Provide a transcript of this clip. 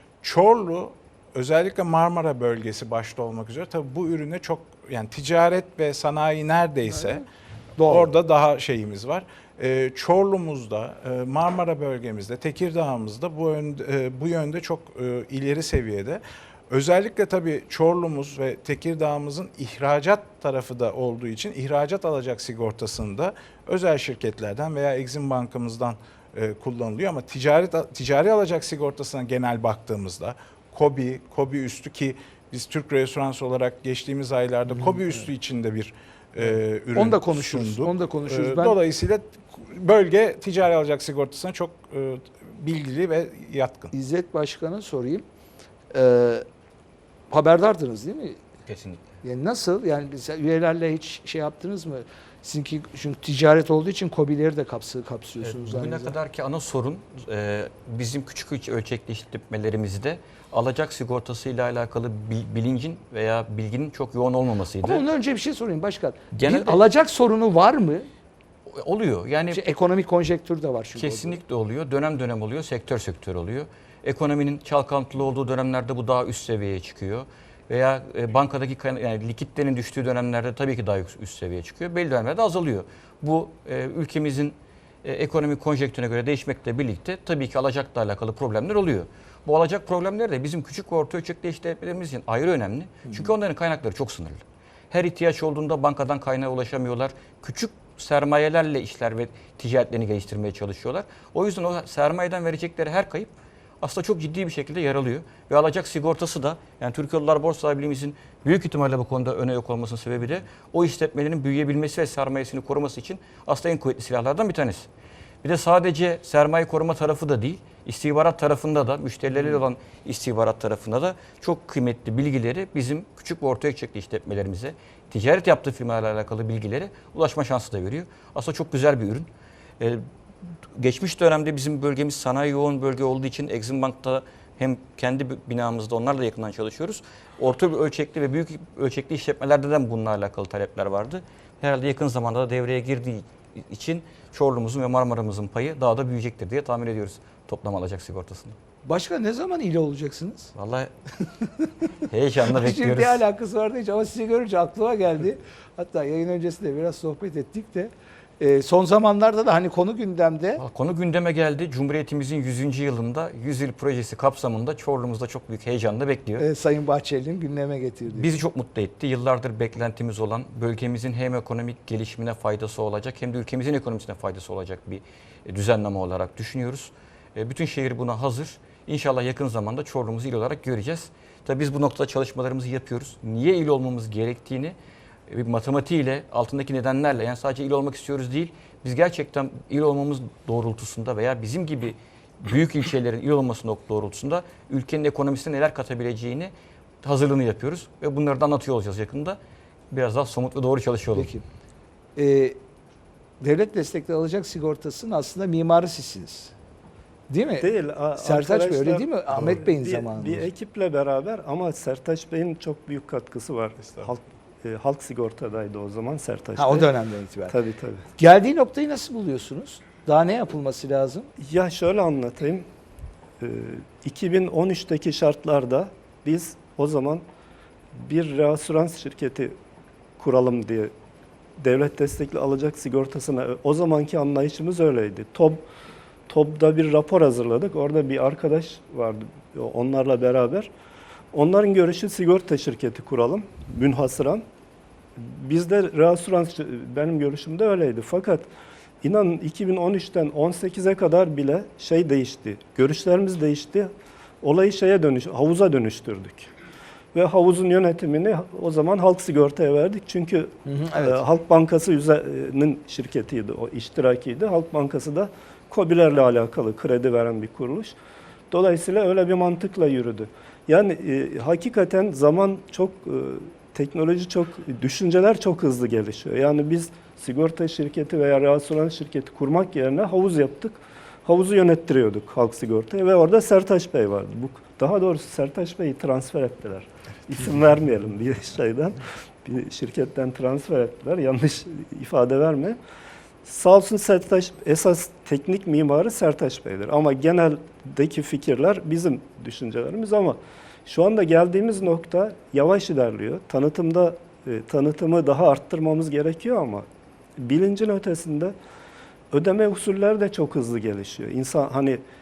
Çorlu özellikle Marmara bölgesi başta olmak üzere tabii bu ürüne çok yani ticaret ve sanayi neredeyse Doğru. orada daha şeyimiz var. Ee, Çorlu'muzda, e, Marmara bölgemizde, Tekirdağ'ımızda bu yönde, e, bu yönde çok e, ileri seviyede. Özellikle tabii Çorlu'muz ve Tekirdağ'ımızın ihracat tarafı da olduğu için ihracat alacak sigortasında özel şirketlerden veya Exim Bankamızdan e, kullanılıyor ama ticaret ticari alacak sigortasına genel baktığımızda KOBİ, KOBİ üstü ki biz Türk Restoransı olarak geçtiğimiz aylarda KOBİ üstü içinde bir e, ürün Onu da konuşuruz. sunduk. Onu da konuşuruz. E, Ben- Dolayısıyla bölge ticari alacak sigortasına çok e, bilgili ve yatkın. İzzet Başkan'a sorayım. Ee, haberdardınız değil mi? Kesinlikle. Yani nasıl? Yani üyelerle hiç şey yaptınız mı? Sizinki çünkü ticaret olduğu için KOBİ'leri de kapsı, kapsıyorsunuz. Evet, bugüne zamanda. kadarki ana sorun e, bizim küçük üç ölçekli işletmelerimizde alacak sigortasıyla alakalı bil- bilincin veya bilginin çok yoğun olmamasıydı. Ama ondan önce bir şey sorayım başkan. Genelde- Bir alacak sorunu var mı? Oluyor. Yani Şey, ekonomik konjektür de var çünkü. Kesinlikle oluyor. Dönem dönem oluyor. Sektör sektör oluyor. Ekonominin çalkantılı olduğu dönemlerde bu daha üst seviyeye çıkıyor. Veya e, bankadaki yani likitlerin düştüğü dönemlerde tabii ki daha üst seviyeye çıkıyor. Belli dönemlerde azalıyor. Bu e, ülkemizin e, ekonomik konjektürüne göre değişmekle birlikte tabii ki alacakla alakalı problemler oluyor. Bu alacak problemler de bizim küçük ve orta ölçekli işletmelerimiz için ayrı önemli. Çünkü onların kaynakları çok sınırlı. Her ihtiyaç olduğunda bankadan kaynağa ulaşamıyorlar. Küçük sermayelerle işler ve ticaretlerini geliştirmeye çalışıyorlar. O yüzden o sermayeden verecekleri her kayıp aslında çok ciddi bir şekilde yer alıyor. Ve alacak sigortası da yani Türkiye Yollar Borsa Birliğimizin büyük ihtimalle bu konuda öne yok olmasının sebebi de o işletmelerin büyüyebilmesi ve sermayesini koruması için aslında en kuvvetli silahlardan bir tanesi. Bir de sadece sermaye koruma tarafı da değil, istihbarat tarafında da, müşterileriyle olan istihbarat tarafında da çok kıymetli bilgileri bizim küçük ve orta ölçekli işletmelerimize, ticaret yaptığı firmalarla alakalı bilgileri ulaşma şansı da veriyor. Aslında çok güzel bir ürün. Geçmiş dönemde bizim bölgemiz sanayi yoğun bölge olduğu için Exim Bank'ta hem kendi binamızda onlarla yakından çalışıyoruz. Orta ölçekli ve büyük ölçekli işletmelerde de bununla alakalı talepler vardı. Herhalde yakın zamanda da devreye girdiği için Çorlu'muzun ve Marmara'mızın payı daha da büyüyecektir diye tahmin ediyoruz toplam alacak sigortasını. Başkan ne zaman ile olacaksınız? Vallahi heyecanla bekliyoruz. bir alakası vardı hiç ama sizi görünce aklıma geldi. Hatta yayın öncesinde biraz sohbet ettik de. Ee, son zamanlarda da hani konu gündemde. Konu gündeme geldi. Cumhuriyetimizin 100. yılında 100 yıl projesi kapsamında Çorlu'muzda çok büyük heyecanla bekliyor. e, Sayın Bahçeli'nin gündeme getirdiği. Bizi çok mutlu etti. Yıllardır beklentimiz olan bölgemizin hem ekonomik gelişimine faydası olacak hem de ülkemizin ekonomisine faydası olacak bir e, düzenleme olarak düşünüyoruz. E, Bütün şehir buna hazır. İnşallah yakın zamanda Çorlu'muzu il olarak göreceğiz. Tabii biz bu noktada çalışmalarımızı yapıyoruz. Niye il olmamız gerektiğini bir matematiğiyle, altındaki nedenlerle yani sadece il olmak istiyoruz değil. Biz gerçekten il olmamız doğrultusunda veya bizim gibi büyük ilçelerin il olması doğrultusunda ülkenin ekonomisine neler katabileceğini hazırlığını yapıyoruz ve bunları da anlatıyor olacağız yakında. Biraz daha somut ve doğru çalışıyor olalım. Peki. Ee, devlet destekli alacak sigortasının aslında mimarı sizsiniz. Değil mi? Değil. Sertaç Bey öyle değil mi? Ahmet Bey'in bir, zamanında. Bir ekiple beraber ama Sertaç Bey'in çok büyük katkısı var. Halk, e, halk sigortadaydı o zaman Sertaç Ha, o dönemden itibaren. Tabii tabii. Geldiği noktayı nasıl buluyorsunuz? Daha ne yapılması lazım? Ya şöyle anlatayım. Ee, 2013'teki şartlarda biz o zaman bir reasürans şirketi kuralım diye devlet destekli alacak sigortasına o zamanki anlayışımız öyleydi. TOB TOB'da bir rapor hazırladık. Orada bir arkadaş vardı onlarla beraber. Onların görüşü sigorta şirketi kuralım münhasıran. Bizde reasürans benim görüşümde öyleydi. Fakat inanın 2013'ten 18'e kadar bile şey değişti. Görüşlerimiz değişti. Olayı şeye dönüş, havuza dönüştürdük. Ve havuzun yönetimini o zaman Halk Sigorta'ya verdik. Çünkü evet. e, Halk Bankası üzerinin şirketiydi, o iştirakiydi. Halk Bankası da KOBİ'lerle alakalı kredi veren bir kuruluş. Dolayısıyla öyle bir mantıkla yürüdü. Yani e, hakikaten zaman çok, e, teknoloji çok, düşünceler çok hızlı gelişiyor. Yani biz sigorta şirketi veya reasürans şirketi kurmak yerine havuz yaptık. Havuzu yönettiriyorduk Halk Sigorta'ya ve orada Sertaç Bey vardı. Bu, daha doğrusu Sertaç Bey'i transfer ettiler. İsim vermeyelim bir şeyden. Bir şirketten transfer ettiler. Yanlış ifade verme. Sağ olsun Sertaç, esas teknik mimarı Sertaç Bey'dir. Ama geneldeki fikirler bizim düşüncelerimiz ama şu anda geldiğimiz nokta yavaş ilerliyor. Tanıtımda e, tanıtımı daha arttırmamız gerekiyor ama bilincin ötesinde ödeme usulleri de çok hızlı gelişiyor. İnsan hani